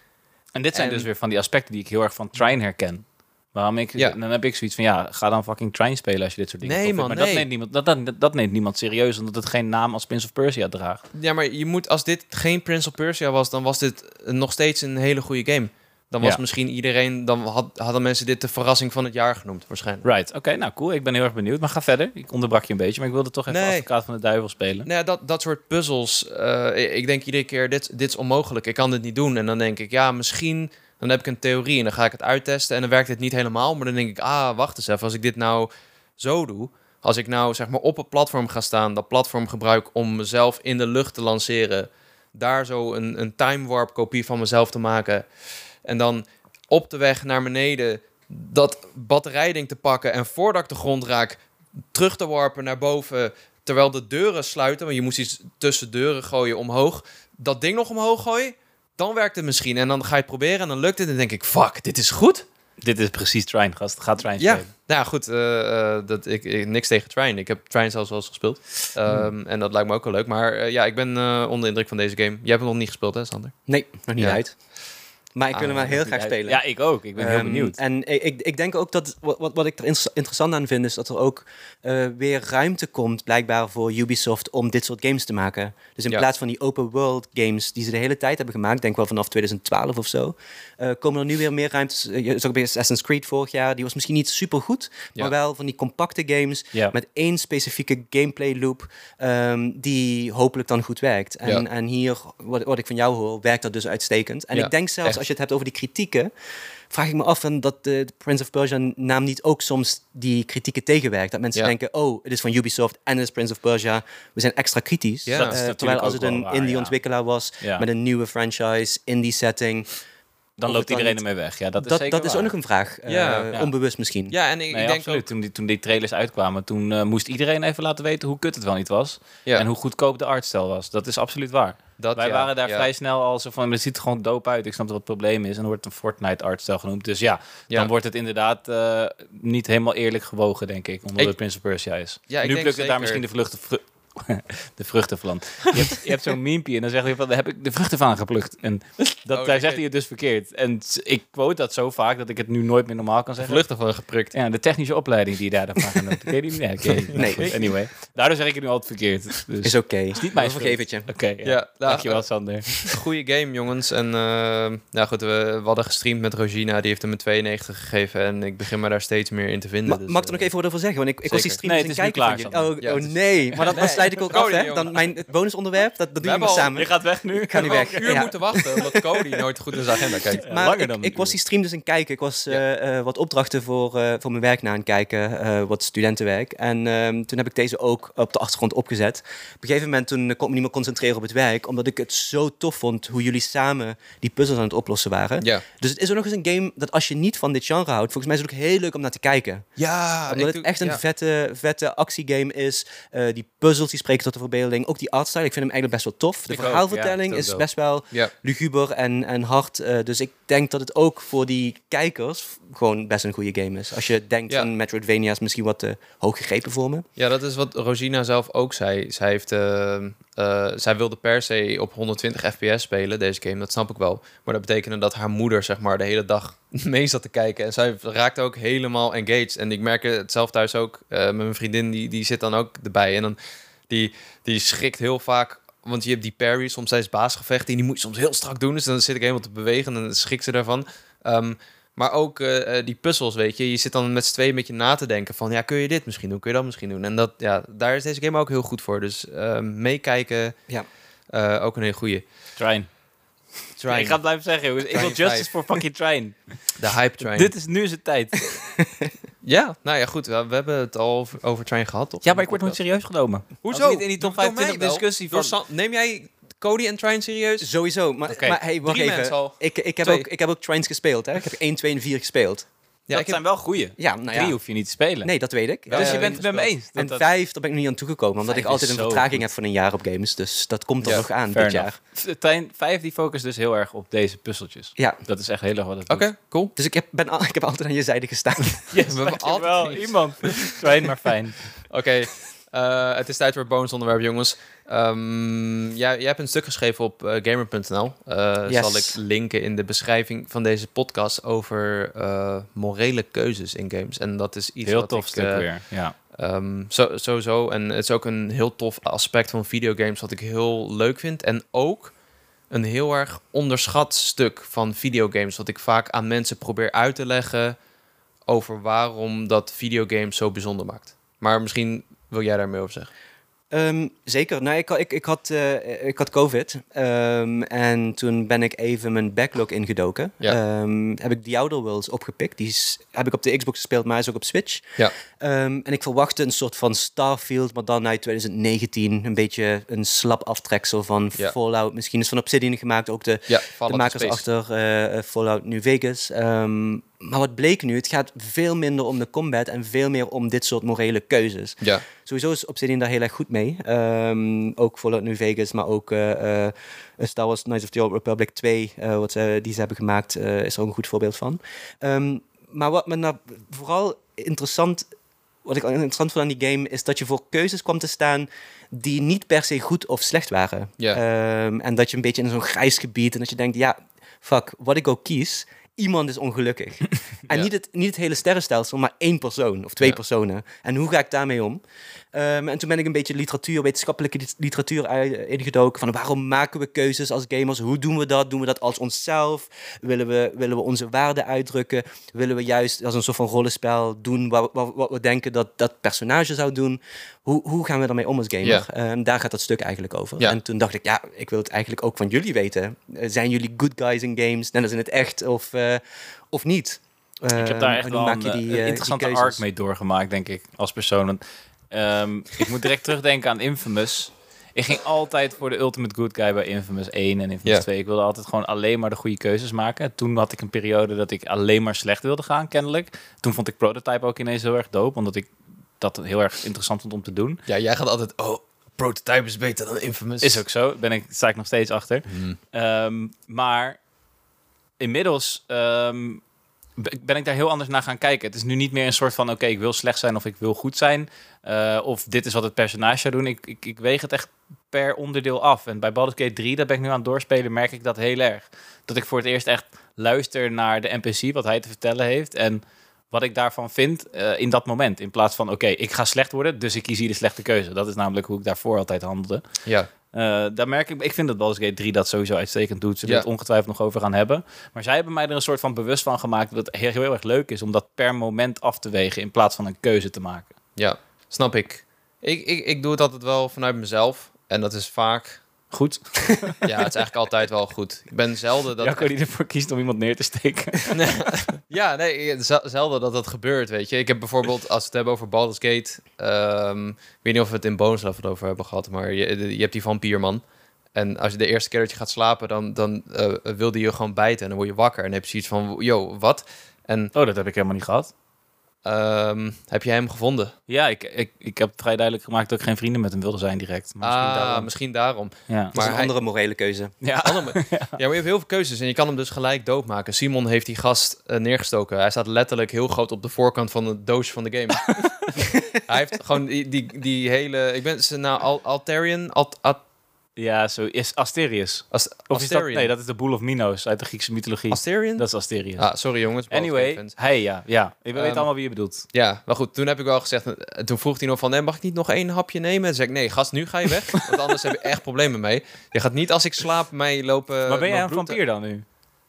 En dit zijn dus weer van die aspecten die ik heel erg van Trine herken. Waarom ik, ja. dan heb ik zoiets van, ja, ga dan fucking Trine spelen als je dit soort dingen Nee, man, Maar nee. dat, neemt niemand, dat, dat, dat neemt niemand serieus, omdat het geen naam als Prince of Persia draagt. Ja, maar je moet, als dit geen Prince of Persia was, dan was dit nog steeds een hele goede game. Dan was misschien iedereen, dan had, hadden mensen dit de verrassing van het jaar genoemd, waarschijnlijk. Right, oké, nou cool. Ik ben heel erg benieuwd. Maar ga verder. Ik onderbrak je een beetje, maar ik wilde toch even nee. advocaat van de duivel spelen. Nee, dat, dat soort puzzels. Uh, ik denk iedere keer, dit, dit is onmogelijk. Ik kan dit niet doen. En dan denk ik, ja, misschien dan heb ik een theorie en dan ga ik het uittesten en dan werkt het niet helemaal. Maar dan denk ik, ah, wacht eens even, als ik dit nou zo doe, als ik nou zeg maar op een platform ga staan, dat platform gebruik om mezelf in de lucht te lanceren, daar zo een, een time warp kopie van mezelf te maken en dan op de weg naar beneden dat batterijding te pakken en voordat ik de grond raak, terug te warpen naar boven, terwijl de deuren sluiten, want je moest iets tussen deuren gooien omhoog, dat ding nog omhoog gooien dan werkt het misschien. En dan ga je het proberen en dan lukt het. En dan denk ik, fuck, dit is goed. Dit is precies Trine, gast. Ga Trine ja. spelen. Nou ja, goed. Uh, dat, ik, niks tegen Trine. Ik heb Trine zelfs wel eens gespeeld. Um, En dat lijkt me ook wel leuk. Maar uh, ja, ik ben uh, onder de indruk van deze game. Jij hebt hem nog niet gespeeld, hè, Sander? Nee, nog niet ja. uit. Maar ik wil hem wel heel graag spelen. Ja, ik ook. Ik ben heel ehm, benieuwd. En ik, ik denk ook dat wat, wat, wat ik er interessant aan vind, is dat er ook uh, weer ruimte komt, blijkbaar voor Ubisoft, om dit soort games te maken. Dus in plaats van die open world games die ze de hele tijd hebben gemaakt, denk wel vanaf 2012 of zo, uh, komen er nu weer meer ruimtes. Uh, je zag bij Assassin's Creed vorig jaar, die was misschien niet super goed, ja. maar wel van die compacte games ja. met één specifieke gameplay loop um, die hopelijk dan goed werkt. En, en hier, wat, wat ik van jou hoor, werkt dat dus uitstekend. En ik denk zelfs als je het hebt over die kritieken, vraag ik me af en dat de Prince of Persia naam niet ook soms die kritieken tegenwerkt. Dat mensen denken, oh, het is van Ubisoft en het is Prince of Persia. We zijn extra kritisch. Ja. Uh, terwijl als het een indie-ontwikkelaar was met een nieuwe franchise, indie setting dan loopt iedereen ermee weg. Ja, dat is, dat, zeker dat is ook nog een vraag. Ja. Uh, onbewust misschien. Ja, en ik, nee, denk absoluut. Ook... Toen, die, toen die trailers uitkwamen, toen uh, moest iedereen even laten weten hoe kut het wel niet was. Ja. En hoe goedkoop de artstijl was. Dat is absoluut waar. Dat, Wij waren daar vrij snel al zo van, het ziet er gewoon doop uit. Ik snap wat het probleem is. En dan wordt een Fortnite artstijl genoemd. Dus ja, dan wordt het inderdaad uh, niet helemaal eerlijk gewogen, denk ik. Omdat ik, het Prince of Persia is. Ja, nu plukt het daar misschien de vluchten de vruchten van. Je hebt, je hebt zo'n miempje en dan zeg je van, daar heb ik de vruchten van geplukt. En dat, oh, daar zegt hij het dus verkeerd. En ik quote dat zo vaak dat ik het nu nooit meer normaal kan zeggen. Vruchten van geplukt. Ja, de technische opleiding die je daar dan genoemd. Ken je die niet? Nee, nee. Anyway, daardoor zeg ik het nu altijd verkeerd. Dus is oké. Okay. Is niet mijn vergeef het je. Oké, okay, ja. ja nou, Dankjewel Sander. Goede game jongens. En uh, nou goed, we, we, hadden gestreamd met Rogina. Die heeft hem een 92 gegeven. En ik begin me daar steeds meer in te vinden. Ma dus, mag ik er nog even wat over zeggen? Want ik, ik was die stream nee, het is klaar. Oh, oh nee, maar dat sluit ik ook af. Dan mijn bonusonderwerp, dat, dat doen we, samen. Je gaat weg nu? Ik ga nu weg. een uur moeten wachten, omdat Cody nooit goed in zijn agenda kijkt. maar ik, ik was die stream dus aan kijken. Ik was uh, uh, wat opdrachten voor, uh, voor mijn werk na aan kijken, wat studentenwerk. En ehm, toen heb ik deze ook op de achtergrond opgezet. Op een gegeven moment toen kon ik me niet meer concentreren op het werk, omdat ik het zo tof vond hoe jullie samen die puzzels aan het oplossen waren. Ja. Dus het is ook nog eens een game dat als je niet van dit genre houdt, volgens mij is het ook heel leuk om naar te kijken. Ja, omdat het echt een vette, vette actiegame is. die puzzels die spreken tot de verbeelding. Ook die artstyle, ik vind hem eigenlijk best wel tof. De verhaalvertelling is best wel ja. luguber en, en hard. Uh, dus ik denk dat het ook voor die kijkers gewoon best een goede game is. Als je denkt ja. van Metroidvania is misschien wat te hoog gegrepen voor me. Ja, dat is wat Rosina zelf ook zei. Zij heeft uh, uh, zij wilde per se op 120 fps spelen, deze game, dat snap ik wel. Maar dat betekende dat haar moeder, zeg maar, de hele dag mee zat te kijken. En zij raakte ook helemaal engaged. En ik merk het zelf thuis ook, uh, met mijn vriendin, die, die zit dan ook erbij. En dan, die, die schrikt heel vaak want je hebt die parry, soms tijdens baasgevechten, en die moet je soms heel strak doen. Dus dan zit ik helemaal te bewegen en dan ze daarvan. Um, maar ook uh, die puzzels, weet je. Je zit dan met z'n tweeën een beetje na te denken van... ja, kun je dit misschien doen? Kun je dat misschien doen? En dat, ja, daar is deze game ook heel goed voor. Dus uh, meekijken, ja. Uh, ook een hele goede. Train. train. ik ga het blijven zeggen, jongens. Ik wil justice for fucking train. De hype train. Dit is nu zijn tijd. ja, nou ja, goed. We, hebben het al over, over train gehad, toch? Ja, maar ik word nooit serieus genomen. Hoezo? Niet in die top 25 discussie van... Neem jij Cody en Trine serieus? Sowieso. Maar, maar hey, wacht even. Ik, ik, heb ook, ik heb ook Trines gespeeld. Hè? Ik heb 1, 2 en 4 gespeeld. Ja, dat zijn wel goede. Ja, nou ja. Drie hoef je niet te spelen. Nee, dat weet ik. dus je bent het met me eens. En vijf, daar ben ik nog niet aan toegekomen. Omdat ik altijd een vertraging heb van een jaar op games. Dus dat komt er nog aan dit jaar. Trein, vijf die focust dus heel erg op deze puzzeltjes. Ja. Dat is echt heel erg wat het Oké, cool. Dus ik heb, ben, ik heb altijd aan je zijde gestaan. yes, we hebben altijd wel iemand. Fijn, maar fijn. Oké. Uh, het is tijd voor het bonusonderwerp, jongens. Um, jij, jij hebt een stuk geschreven op uh, gamer.nl. Uh, yes. Zal ik linken in de beschrijving van deze podcast over morele keuzes in games. En dat is iets heel wat tof ik, stuk weer. Ja. Um, zo, sowieso. En het is ook een heel tof aspect van videogames wat ik heel leuk vind. En ook een heel erg onderschat stuk van videogames. Wat ik vaak aan mensen probeer uit te leggen over waarom dat videogames zo bijzonder maakt. Maar misschien wil jij daar meer over zeggen? Um, zeker. Nou, ik, ik, ik, had, uh, ik had COVID. Um, en toen ben ik even mijn backlog ingedoken. Ja. Um, heb ik The Outer Worlds opgepikt. Die is, heb ik op de Xbox gespeeld, maar is ook op Switch. Ja. en ik verwachtte een soort van Starfield, maar dan uit 2019. Een beetje een slap aftreksel van ja. Fallout. Misschien is van Obsidian gemaakt. Ook de, de makers achter uh, Fallout New Vegas. Maar wat bleek nu? Het gaat veel minder om de combat en veel meer om dit soort morele keuzes. Ja. Sowieso is Obsidian daar heel erg goed mee. Um, ook Fallout New Vegas, maar ook uh, uh, Star Wars Knights of the Old Republic 2, uh, wat ze, die ze hebben gemaakt, is er ook een goed voorbeeld van. Um, maar wat me nou vooral interessant, wat ik interessant vond aan die game, is dat je voor keuzes kwam te staan die niet per se goed of slecht waren. Yeah. Um, en dat je een beetje in zo'n grijs gebied en dat je denkt, ja, fuck, wat ik ook kies, iemand is ongelukkig. en niet, het, niet het hele sterrenstelsel, maar één persoon of twee personen. En hoe ga ik daarmee om? Um, en toen ben ik een beetje literatuur, wetenschappelijke literatuur ingedoken. Van waarom maken we keuzes als gamers? Hoe doen we dat? Doen we dat als onszelf? Willen we, willen we onze waarden uitdrukken? Willen we juist als een soort van rollenspel doen wat, wat, wat we denken dat dat personage zou doen? Hoe, hoe gaan we daarmee om als gamer? Um, daar gaat dat stuk eigenlijk over. En toen dacht ik, ja, ik wil het eigenlijk ook van jullie weten. Uh, zijn jullie good guys in games, net als in het echt, of, uh, of niet? ik heb daar echt wel een, die, een uh, interessante arc mee doorgemaakt, denk ik, als persoon. Um, ik moet direct terugdenken aan Infamous. Ik ging altijd voor de ultimate good guy bij Infamous 1 en Infamous 2. Ik wilde altijd gewoon alleen maar de goede keuzes maken. Toen had ik een periode dat ik alleen maar slecht wilde gaan, kennelijk. Toen vond ik Prototype ook ineens heel erg dope, omdat ik dat heel erg interessant vond om te doen. Ja, jij gaat altijd, oh, Prototype is beter dan Infamous. Is ook zo, ben ik, sta ik nog steeds achter. Hmm. Ehm, maar inmiddels um, ben ik daar heel anders naar gaan kijken. Het is nu niet meer een soort van, oké, ik wil slecht zijn of ik wil goed zijn. Uh, of dit is wat het personage zou doen. Ik, ik, ik weeg het echt per onderdeel af. En bij Baldur's Gate 3, daar ben ik nu aan het doorspelen, merk ik dat heel erg. Dat ik voor het eerst echt luister naar de NPC, wat hij te vertellen heeft. En wat ik daarvan vind uh, in dat moment. In plaats van, oké, ik ga slecht worden, dus ik kies hier de slechte keuze. Dat is namelijk hoe ik daarvoor altijd handelde. Ja. Uh, daar merk ik, ik vind dat Baldur's Gate 3 dat sowieso uitstekend doet. Ze ja. het ongetwijfeld nog over gaan hebben. Maar zij hebben mij er een soort van bewust van gemaakt dat het heel, heel erg leuk is om dat per moment af te wegen in plaats van een keuze te maken. Ja, snap ik. Ik, ik, ik doe het altijd wel vanuit mezelf. En dat is vaak goed. ja, het is eigenlijk altijd wel goed. Ik ben zelden dat... Jacco die ervoor kiest om iemand neer te steken. ja, nee, zelden dat dat gebeurt, weet je. Ik heb bijvoorbeeld, als we het hebben over Baldur's Gate... Um, ik weet niet of we het in bonus over hebben gehad, maar je, je hebt die vampierman. En als je de eerste keer dat je gaat slapen, dan, dan uh, wil die je gewoon bijten. En dan word je wakker en heb je zoiets van, yo, wat? En, oh, dat heb ik helemaal niet gehad. Um, heb jij hem gevonden? Ja, ik, ik, ik heb vrij duidelijk gemaakt dat ik geen vrienden met hem wilde zijn direct. Maar misschien, ah, daarom. misschien daarom. Ja. Maar een andere morele keuze. Ja. Andere, ja. maar je hebt heel veel keuzes en je kan hem dus gelijk doodmaken. Simon heeft die gast uh, neergestoken. Hij staat letterlijk heel groot op de voorkant van het doosje van de game. Hij heeft gewoon die, die, die hele... Ik ben ze nou Al, Altarian... Alt, Alt, Ja, zo is Asterius. Ast of is dat, nee, dat is de Boel of Minos uit de Griekse mythologie. Asterion? Dat is Asterius. Ah, sorry jongens. Anyway, hey, ja, ja. Ik weet um, allemaal wie je bedoelt. Ja, maar goed, toen heb ik wel gezegd, eh, toen vroeg hij nog van, nee, mag ik niet nog één hapje nemen? En toen zei ik, nee, gast, nu ga je weg, want anders heb je echt problemen mee. Je gaat niet als ik slaap mij lopen... Maar ben jij een vampier dan nu?